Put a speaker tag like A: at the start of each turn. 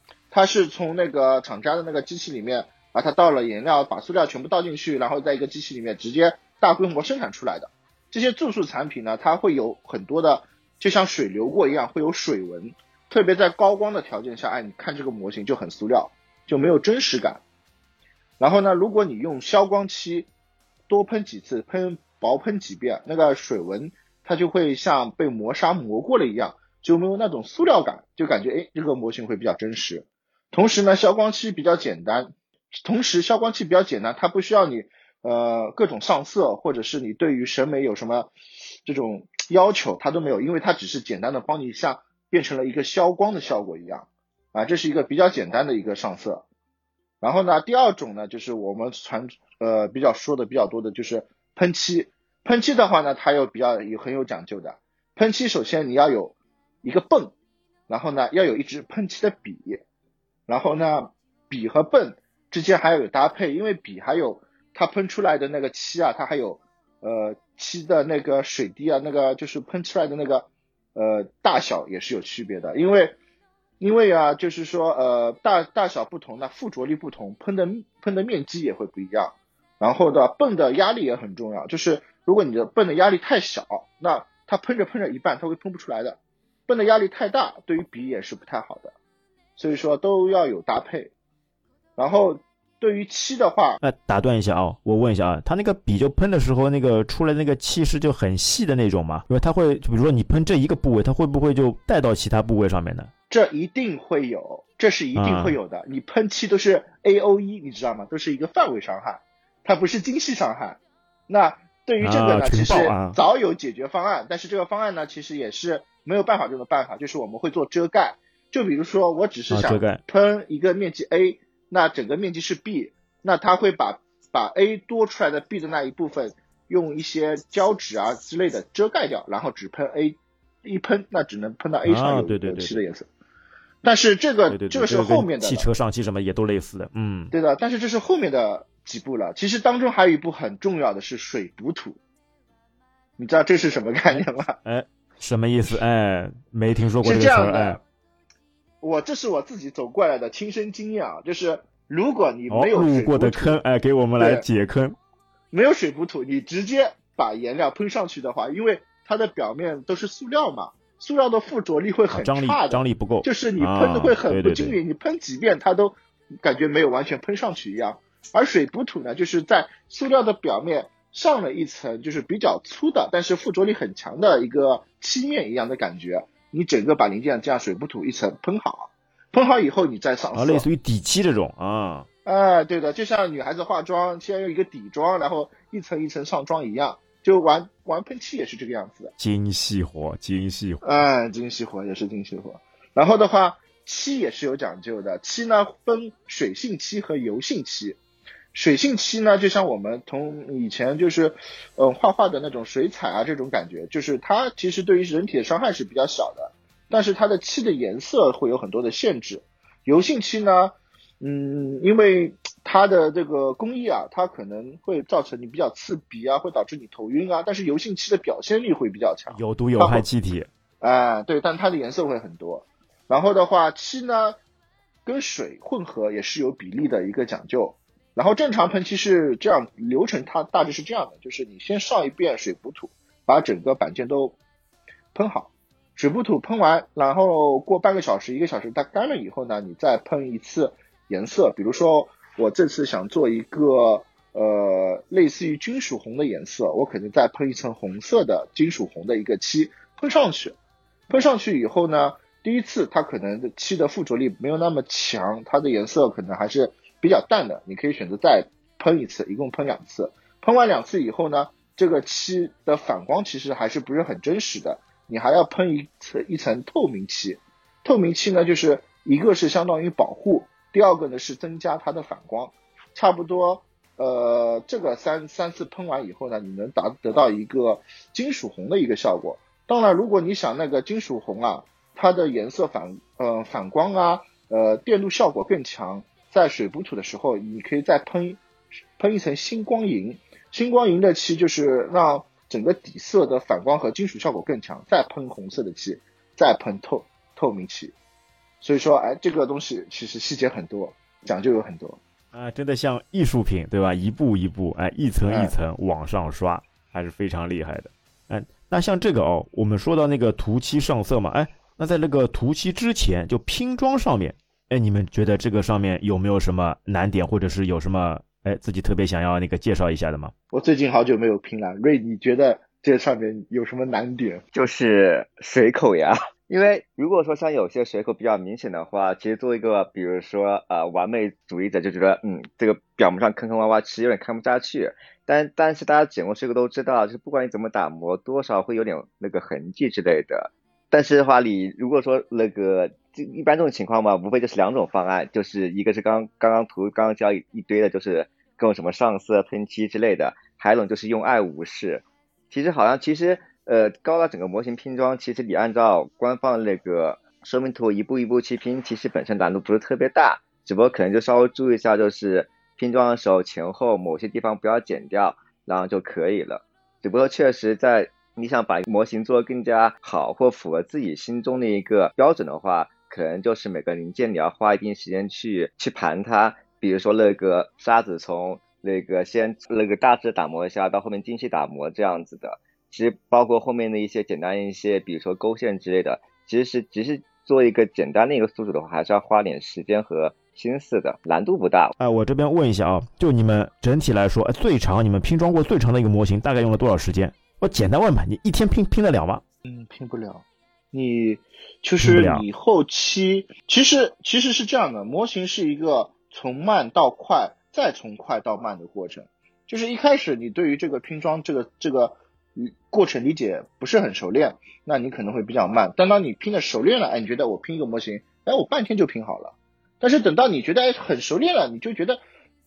A: 它是从那个厂家的那个机器里面把它倒了颜料，把塑料全部倒进去，然后在一个机器里面直接大规模生产出来的。这些注塑产品呢，它会有很多的，就像水流过一样，会有水纹。特别在高光的条件下，哎，你看这个模型就很塑料，就没有真实感。然后呢，如果你用消光漆多喷几次，喷薄喷几遍，那个水纹它就会像被磨砂磨过了一样，就没有那种塑料感，就感觉哎，这个模型会比较真实。同时呢，消光漆比较简单，同时消光漆比较简单，它不需要你呃各种上色，或者是你对于审美有什么这种要求，它都没有，因为它只是简单的帮你像。变成了一个消光的效果一样，啊，这是一个比较简单的一个上色。然后呢，第二种呢，就是我们传呃比较说的比较多的就是喷漆。喷漆的话呢，它又比较有很有讲究的。喷漆首先你要有一个泵，然后呢要有一支喷漆的笔，然后呢笔和泵之间还要有搭配，因为笔还有它喷出来的那个漆啊，它还有呃漆的那个水滴啊，那个就是喷出来的那个。呃，大小也是有区别的，因为，因为啊，就是说，呃，大大小不同，那附着力不同，喷的喷的面积也会不一样。然后的泵的压力也很重要，就是如果你的泵的压力太小，那它喷着喷着一半，它会喷不出来的。泵的压力太大，对于笔也是不太好的。所以说都要有搭配。然后对于漆的话，
B: 呃，打断一下啊，我问一下啊，它那个笔就喷的时候，那个出来那个气是就很细的那种嘛？因为它会，比如说你喷这一个部位，它会不会就带到其他部位上面呢？
A: 这一定会有，这是一定会有的。你喷漆都是 A O E，你知道吗？都是一个范围伤害，它不是精细伤害。那对于这个呢，其实早有解决方案，但是这个方案呢，其实也是没有办法中的办法，就是我们会做遮盖。就比如说，我只是想喷一个面积 A，那整个面积是 B，那它会把把 A 多出来的 B 的那一部分用一些胶纸啊之类的遮盖掉，然后只喷 A，一喷那只能喷到 A 上有漆的颜色。但是这个这个是后面的
B: 汽车上漆什么也都类似的，嗯，
A: 对的。但是这是后面的几步了。其实当中还有一步很重要的是水补土，你知道这是什么概念吗？
B: 哎，什么意思？哎，没听说过
A: 这个词哎。我这是我自己走过来的亲身经验啊，就是如果你没有
B: 路过的坑，哎，给我们来解坑。
A: 没有水补土，你直接把颜料喷上去的话，因为它的表面都是塑料嘛。塑料的附着力会很
B: 差的，张力不够，
A: 就是你喷的会很不均匀，你喷几遍它都感觉没有完全喷上去一样。而水补土呢，就是在塑料的表面上了一层，就是比较粗的，但是附着力很强的一个漆面一样的感觉。你整个把零件这样水补土一层喷好，喷好以后你再上色，
B: 类似于底漆这种啊。
A: 哎，对的，就像女孩子化妆先用一个底妆，然后一层一层上妆一样。就玩玩喷漆也是这个样子的，
B: 精细活，精细活，
A: 哎，精细活也是精细活。然后的话，漆也是有讲究的，漆呢分水性漆和油性漆。水性漆呢，就像我们从以前就是，嗯，画画的那种水彩啊这种感觉，就是它其实对于人体的伤害是比较小的，但是它的漆的颜色会有很多的限制。油性漆呢？嗯，因为它的这个工艺啊，它可能会造成你比较刺鼻啊，会导致你头晕啊。但是油性漆的表现力会比较强，
B: 有毒有害气体。
A: 哎，对，但它的颜色会很多。然后的话，漆呢跟水混合也是有比例的一个讲究。然后正常喷漆是这样流程，它大致是这样的，就是你先上一遍水补土，把整个板件都喷好。水补土喷完，然后过半个小时、一个小时它干了以后呢，你再喷一次。颜色，比如说我这次想做一个呃类似于金属红的颜色，我可能再喷一层红色的金属红的一个漆喷上去，喷上去以后呢，第一次它可能漆的附着力没有那么强，它的颜色可能还是比较淡的，你可以选择再喷一次，一共喷两次，喷完两次以后呢，这个漆的反光其实还是不是很真实的，你还要喷一层一层透明漆，透明漆呢就是一个是相当于保护。第二个呢是增加它的反光，差不多，呃，这个三三次喷完以后呢，你能达得到一个金属红的一个效果。当然，如果你想那个金属红啊，它的颜色反呃反光啊，呃电路效果更强，在水补土的时候，你可以再喷喷一层星光银，星光银的漆就是让整个底色的反光和金属效果更强，再喷红色的漆，再喷透透明漆。所以说，哎，这个东西其实细节很多，讲究有很多
B: 啊，真的像艺术品，对吧？一步一步，哎，一层一层往上刷，还是非常厉害的。哎，那像这个哦，我们说到那个涂漆上色嘛，哎，那在那个涂漆之前，就拼装上面，哎，你们觉得这个上面有没有什么难点，或者是有什么哎自己特别想要那个介绍一下的吗？
A: 我最近好久没有拼了，瑞，你觉得这上面有什么难点？
C: 就是水口呀。因为如果说像有些水口比较明显的话，其实作为一个比如说呃完美主义者就觉得，嗯，这个表面上坑坑洼洼，其实有点看不下去。但但是大家剪过水口都知道，就是不管你怎么打磨，多少会有点那个痕迹之类的。但是的话，你如果说那个一般这种情况嘛，无非就是两种方案，就是一个是刚刚刚涂刚刚教一一堆的，就是各种什么上色喷漆之类的，还有一种就是用爱无视。其实好像其实。呃，高达整个模型拼装，其实你按照官方那个说明图一步一步去拼，其实本身难度不是特别大，只不过可能就稍微注意一下，就是拼装的时候前后某些地方不要剪掉，然后就可以了。只不过确实在你想把模型做得更加好或符合自己心中的一个标准的话，可能就是每个零件你要花一定时间去去盘它，比如说那个沙子从那个先那个大致打磨一下，到后面精细打磨这样子的。其实包括后面的一些简单一些，比如说勾线之类的，其实是只是做一个简单的一个宿主的话，还是要花点时间和心思的，难度不大。
B: 哎，我这边问一下啊，就你们整体来说，最长你们拼装过最长的一个模型，大概用了多少时间？我简单问吧，你一天拼拼得了吗？
A: 嗯，拼不了。你就是你后期，其实其实是这样的，模型是一个从慢到快，再从快到慢的过程。就是一开始你对于这个拼装这个这个过程理解不是很熟练，那你可能会比较慢。但当你拼的熟练了，哎，你觉得我拼一个模型，哎，我半天就拼好了。但是等到你觉得哎很熟练了，你就觉得